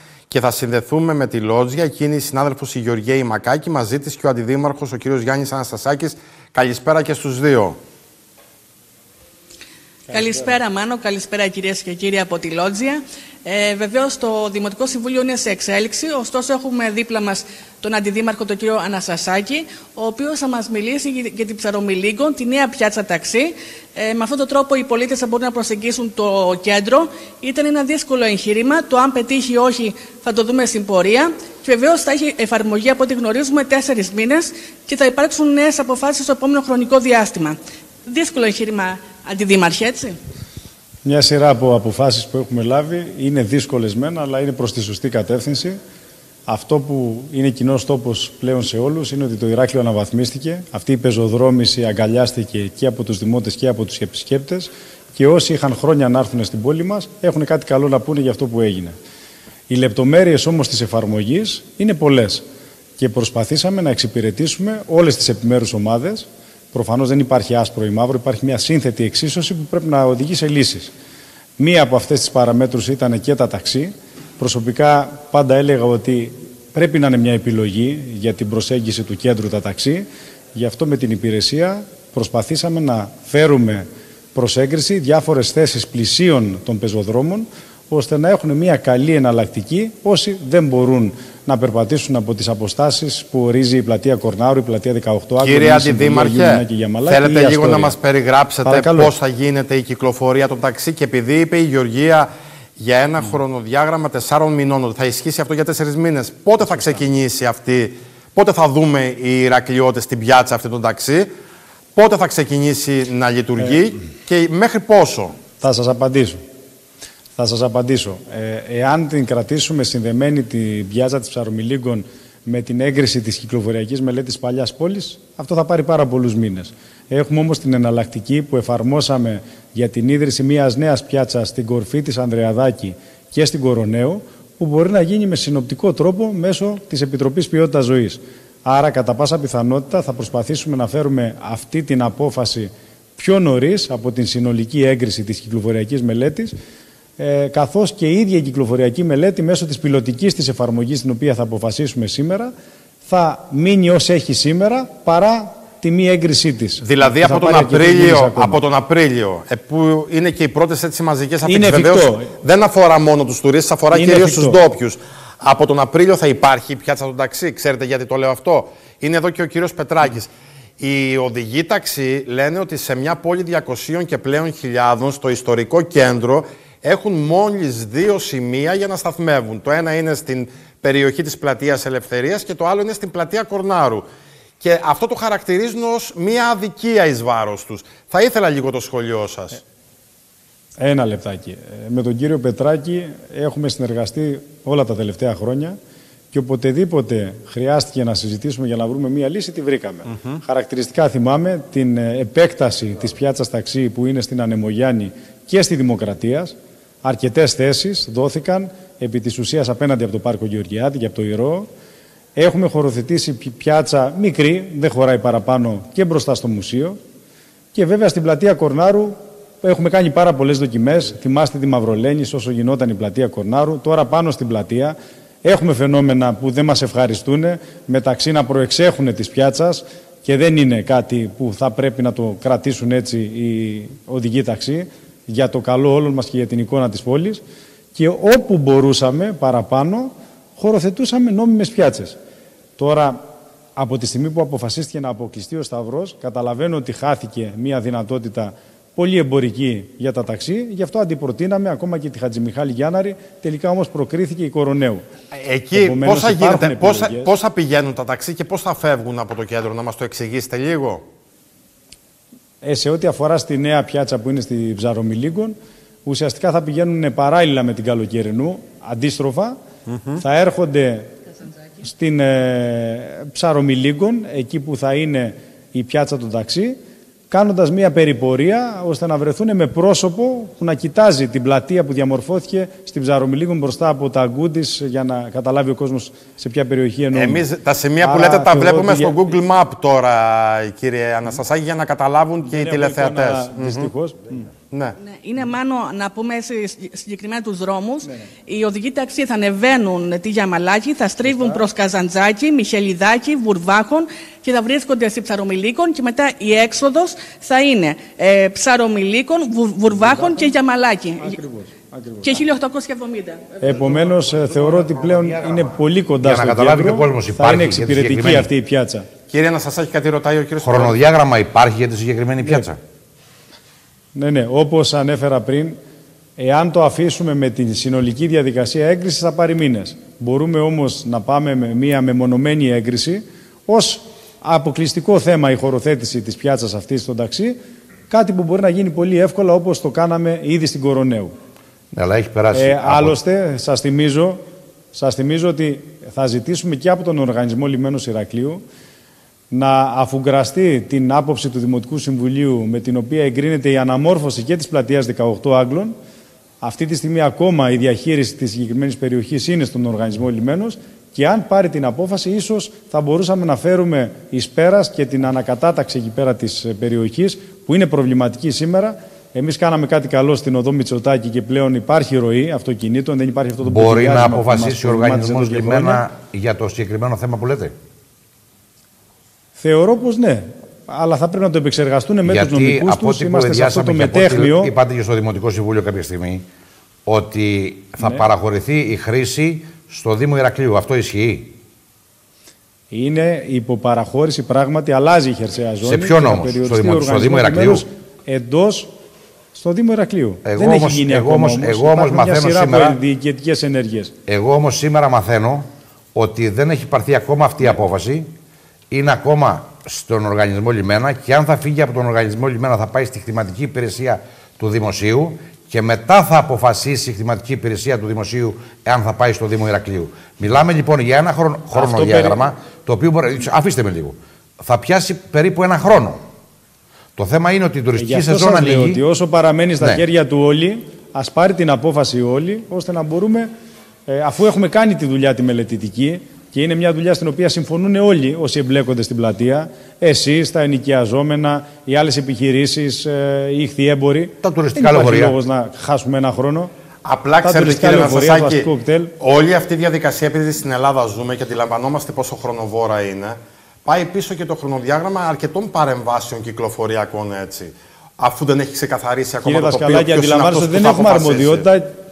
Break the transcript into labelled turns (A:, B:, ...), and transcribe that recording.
A: και θα συνδεθούμε με τη Λότζια. Εκείνη η συνάδελφος η Γεωργία Μακάκη, μαζί της και ο αντιδήμαρχος ο κύριος Γιάννης Αναστασάκης. Καλησπέρα και στους δύο.
B: Καλησπέρα Μάνο, καλησπέρα κυρίες και κύριοι από τη Λότζια. Ε, Βεβαίως το Δημοτικό Συμβούλιο είναι σε εξέλιξη, ωστόσο έχουμε δίπλα μας τον Αντιδήμαρχο, τον κύριο Αναστασάκη, ο οποίος θα μας μιλήσει για την Ψαρομιλίγκο, τη νέα πιάτσα ταξί. Ε, με αυτόν τον τρόπο οι πολίτες θα μπορούν να προσεγγίσουν το κέντρο. Ήταν ένα δύσκολο εγχείρημα. Το αν πετύχει ή όχι θα το δούμε στην πορεία. Και βεβαίως θα έχει εφαρμογή από ό,τι γνωρίζουμε τέσσερις μήνες και θα υπάρξουν νέες αποφάσεις στο επόμενο χρονικό διάστημα. Δύσκολο εγχείρημα, Αντιδήμαρχε, έτσι.
C: Μια σειρά από αποφάσεις που έχουμε λάβει είναι δύσκολες μένα, αλλά είναι προς τη σωστή κατεύθυνση. Αυτό που είναι κοινός τόπος πλέον σε όλους είναι ότι το Ηράκλειο αναβαθμίστηκε. Αυτή η πεζοδρόμηση αγκαλιάστηκε και από τους δημότες και από τους επισκέπτες και όσοι είχαν χρόνια να έρθουν στην πόλη μας έχουν κάτι καλό να πούνε για αυτό που έγινε. Οι λεπτομέρειες όμως της εφαρμογής είναι πολλές και προσπαθήσαμε να εξυπηρετήσουμε όλες τις επιμέρους ομάδες Προφανώς δεν υπάρχει άσπρο ή μαύρο, υπάρχει μια σύνθετη εξίσωση που πρέπει να οδηγεί σε λύσεις. Μία από αυτές τις παραμέτρους ήταν και τα ταξί. Προσωπικά πάντα έλεγα ότι πρέπει να είναι μια επιλογή για την προσέγγιση του κέντρου τα ταξί. Γι' αυτό με την υπηρεσία προσπαθήσαμε να φέρουμε προς έγκριση διάφορες θέσεις πλησίων των πεζοδρόμων ώστε να έχουν μια καλή εναλλακτική όσοι δεν μπορούν να περπατήσουν από τις αποστάσεις που ορίζει η πλατεία Κορνάρου, η πλατεία 18 Άκρη.
A: Κύριε Αντιδήμαρχε, θέλετε λίγο να μας περιγράψετε Παρακαλώ. πώς θα γίνεται η κυκλοφορία των ταξί; Και επειδή είπε η Γεωργία για ένα mm. χρονοδιάγραμμα τεσσάρων μηνών ότι θα ισχύσει αυτό για τέσσερις μήνες, πότε θα ξεκινήσει αυτή, πότε θα δούμε οι Ηρακλειώτες στην πιάτσα αυτή των ταξί, πότε θα ξεκινήσει να λειτουργεί ε, και μέχρι πόσο;
C: Θα σας απαντήσω. Θα σας απαντήσω. Ε, εάν την κρατήσουμε συνδεμένη την πιάζα της Ψαρομιλίγκων με την έγκριση της κυκλοφοριακής μελέτης παλιάς πόλης, αυτό θα πάρει πάρα πολλούς μήνες. Έχουμε όμως την εναλλακτική που εφαρμόσαμε για την ίδρυση μιας νέας πιάτσας στην κορφή της Ανδρεαδάκη και στην Κοροναίο, που μπορεί να γίνει με συνοπτικό τρόπο μέσω της Επιτροπής Ποιότητας Ζωής. Άρα, κατά πάσα πιθανότητα, θα προσπαθήσουμε να φέρουμε αυτή την απόφαση πιο νωρίς από την συνολική έγκριση της κυκλοφοριακής μελέτης, ε, καθώς και η ίδια η κυκλοφοριακή μελέτη μέσω της πιλωτικής της εφαρμογής την οποία θα αποφασίσουμε σήμερα θα μείνει ως έχει σήμερα παρά τη μη έγκρισή της.
A: Δηλαδή από τον, Απρίλιο, από τον Απρίλιο, ε, που είναι και οι πρώτε έτσι μαζικές απαιτήσει. δεν αφορά μόνο τους τουρίστες, αφορά κυρίως τους ντόπιους. Από τον Απρίλιο θα υπάρχει πιάτσα των ταξί. Ξέρετε γιατί το λέω αυτό; Είναι εδώ και ο κύριος Πετράκης. Οι οδηγοί ταξί λένε ότι σε μια πόλη 200 και πλέον χιλιάδων, στο ιστορικό κέντρο, έχουν μόλις δύο σημεία για να σταθμεύουν. Το ένα είναι στην περιοχή της Πλατείας Ελευθερίας και το άλλο είναι στην Πλατεία Κορνάρου. Και αυτό το χαρακτηρίζουν ως μία αδικία εις βάρος τους. Θα ήθελα λίγο το σχολείο σας.
C: Ένα λεπτάκι. Ε, με τον κύριο Πετράκη έχουμε συνεργαστεί όλα τα τελευταία χρόνια και οποτεδήποτε χρειάστηκε να συζητήσουμε για να βρούμε μία λύση, τη βρήκαμε. Χαρακτηριστικά θυμάμαι την ε, επέκταση της πιάτσας ταξί που είναι στην Ανεμογιάννη και στη Δημοκρατίας, Αρκετές θέσεις δόθηκαν επί της ουσίας απέναντι από το Πάρκο Γεωργιάτη και από το Ηρώ. Έχουμε χωροθετήσει πιάτσα μικρή, δεν χωράει παραπάνω και μπροστά στο μουσείο. Και βέβαια στην πλατεία Κορνάρου έχουμε κάνει πάρα πολλές δοκιμές. Θυμάστε τη Μαυρολένης όσο γινόταν η πλατεία Κορνάρου. Τώρα πάνω στην πλατεία έχουμε φαινόμενα που δεν μας ευχαριστούν μεταξύ να προεξέχουν τη πιάτσας και δεν είναι κάτι που θα πρέπει να το κρατήσουν έτσι οι οδηγοί ταξί για το καλό όλων μας και για την εικόνα της πόλης και όπου μπορούσαμε παραπάνω χωροθετούσαμε νόμιμες πιάτσες. Τώρα, από τη στιγμή που αποφασίστηκε να αποκλειστεί ο Σταυρός, καταλαβαίνω ότι χάθηκε μια δυνατότητα πολύ εμπορική για τα ταξί, γι' αυτό αντιπροτείναμε ακόμα και τη Χατζημιχάλη Γιάνναρη, τελικά όμως προκρίθηκε η Κοροναίου.
A: Εκεί πόσα, γίνεται, πόσα, πόσα πηγαίνουν τα ταξί και πώς θα φεύγουν από το κέντρο, να μας το εξηγήσετε λίγο;
C: Ε, σε ό,τι αφορά στη νέα πιάτσα που είναι στη Ψαρομιλίγκον, ουσιαστικά θα πηγαίνουν παράλληλα με την Καλοκαιρινού, αντίστροφα, θα έρχονται στην ε, εκεί που θα είναι η πιάτσα του ταξί κάνοντας μια περιπορία ώστε να βρεθούν με πρόσωπο που να κοιτάζει την πλατεία που διαμορφώθηκε στην Ψαρομιλίκων μπροστά από τα γκούντις για να καταλάβει ο κόσμος σε ποια περιοχή εννοούμε.
A: Εμείς τα σημεία που λέτε τα βλέπουμε στο Google Map τώρα, κύριε Αναστασάκη, για να καταλάβουν και οι τηλεθεατές.
C: Δυστυχώς.
B: Ναι. ναι. Είναι μάλλον να πούμε συγκεκριμένα τους δρόμους. Ναι, ναι. Οι οδηγοί ταξί θα ανεβαίνουν τη Γιαμαλάκη, θα στρίβουν προς Καζαντζάκη, Μιχελιδάκη, Βουρβάχων και θα βρίσκονται στη Ψαρομιλίκων και μετά η έξοδος θα είναι ε, Ψαρομιλίκων, Βουρβάχων και Γιαμαλάκη.
C: Ακριβώς.
B: Και 1870.
C: Επομένως, ε, θεωρώ ότι πλέον είναι πολύ κοντά
D: Για να καταλάβει και ο κόσμο υπάρχει. Θα
C: είναι εξυπηρετική αυτή η πιάτσα.
A: Κύριε, να σα έχει κάτι ρωτάει ο κύριος
D: Χρονοδιάγραμμα υπάρχει για τη συγκεκριμένη πιάτσα;
C: Ναι, ναι. Όπως ανέφερα πριν, εάν το αφήσουμε με τη συνολική διαδικασία έγκρισης θα πάρει μήνες. Μπορούμε όμως να πάμε με μια μεμονωμένη έγκριση ως αποκλειστικό θέμα η χωροθέτηση της πιάτσας αυτής στον ταξί, κάτι που μπορεί να γίνει πολύ εύκολα όπως το κάναμε ήδη στην Κοροναίου.
D: Ναι, αλλά έχει περάσει.
C: Ε, Άλλωστε, σας θυμίζω, σας θυμίζω ότι θα ζητήσουμε και από τον Οργανισμό Λιμένος Ηρακλείου να αφουγκραστεί την άποψη του Δημοτικού Συμβουλίου με την οποία εγκρίνεται η αναμόρφωση και της πλατείας 18 Άγγλων. Αυτή τη στιγμή ακόμα η διαχείριση της συγκεκριμένης περιοχής είναι στον οργανισμό Λιμένος και αν πάρει την απόφαση ίσως θα μπορούσαμε να φέρουμε εις πέρας και την ανακατάταξη εκεί πέρα της περιοχής που είναι προβληματική σήμερα. Εμείς κάναμε κάτι καλό στην οδό Μητσοτάκη και πλέον υπάρχει ροή αυτοκινήτων, δεν υπάρχει αυτό το
D: Μπορεί να αποφασίσει ο οργανισμός Λιμένα για το συγκεκριμένο θέμα που λέτε;
C: Θεωρώ πως ναι. Αλλά θα πρέπει να το επεξεργαστούν με τους νομικούς τους. Είμαστε σε αυτό το μετέχνιο.
D: Είπατε και στο Δημοτικό Συμβούλιο κάποια στιγμή ότι θα ναι. παραχωρηθεί η χρήση στο Δήμο Ηρακλείου. Αυτό ισχύει.
C: Είναι υποπαραχώρηση πράγματι, αλλάζει η χερσαία ζώνη.
D: Σε ποιον όμως, στο, Δήμο, στο Δήμο Ηρακλείου;
C: Εντό στο Δήμο Ηρακλείου.
D: Εγώ Δεν όμως, έχει γίνει εγώ ακόμα. Όμως, εγώ όμως μαθαίνω
C: μια σειρά
D: σήμερα.
C: ενέργειες.
D: Εγώ όμως σήμερα μαθαίνω ότι δεν έχει πάρθει ακόμα αυτή η απόφαση είναι ακόμα στον οργανισμό Λιμένα και αν θα φύγει από τον οργανισμό Λιμένα θα πάει στη χρηματική υπηρεσία του Δημοσίου και μετά θα αποφασίσει η χρηματική υπηρεσία του Δημοσίου εάν θα πάει στο Δήμο Ηρακλείου. Μιλάμε λοιπόν για ένα χρόνο, χρονοδιάγραμμα το οποίο μπορεί. Αφήστε με λίγο. Θα πιάσει περίπου ένα χρόνο. Το θέμα είναι ότι η τουριστική ε, σεζόν ανοίγει.
C: ότι όσο παραμένει στα ναι. χέρια του όλοι, ας πάρει την απόφαση όλοι, ώστε να μπορούμε, ε, αφού έχουμε κάνει τη δουλειά τη μελετητική, και είναι μια δουλειά στην οποία συμφωνούν όλοι όσοι εμπλέκονται στην πλατεία. Εσείς, τα ενοικιαζόμενα, οι άλλες επιχειρήσεις, ε, οι ηχθιέμποροι.
D: Τα τουριστικά λεωφορεία.
C: Δεν υπάρχει λόγος να χάσουμε ένα χρόνο.
A: Απλά ξέρετε κύριε Νασασάκη, όλη αυτή η διαδικασία, επειδή στην Ελλάδα ζούμε και αντιλαμβανόμαστε πόσο χρονοβόρα είναι, πάει πίσω και το χρονοδιάγραμμα αρκετών παρεμβάσεων κυκλοφοριακών έτσι. Αφού δεν έχει ξεκαθαρίσει ακόμα
C: Κύριε
A: το τοπίο. Κύριε
C: αντιλαμβάνεστε ότι δεν έχουμε αρμοδιότητα.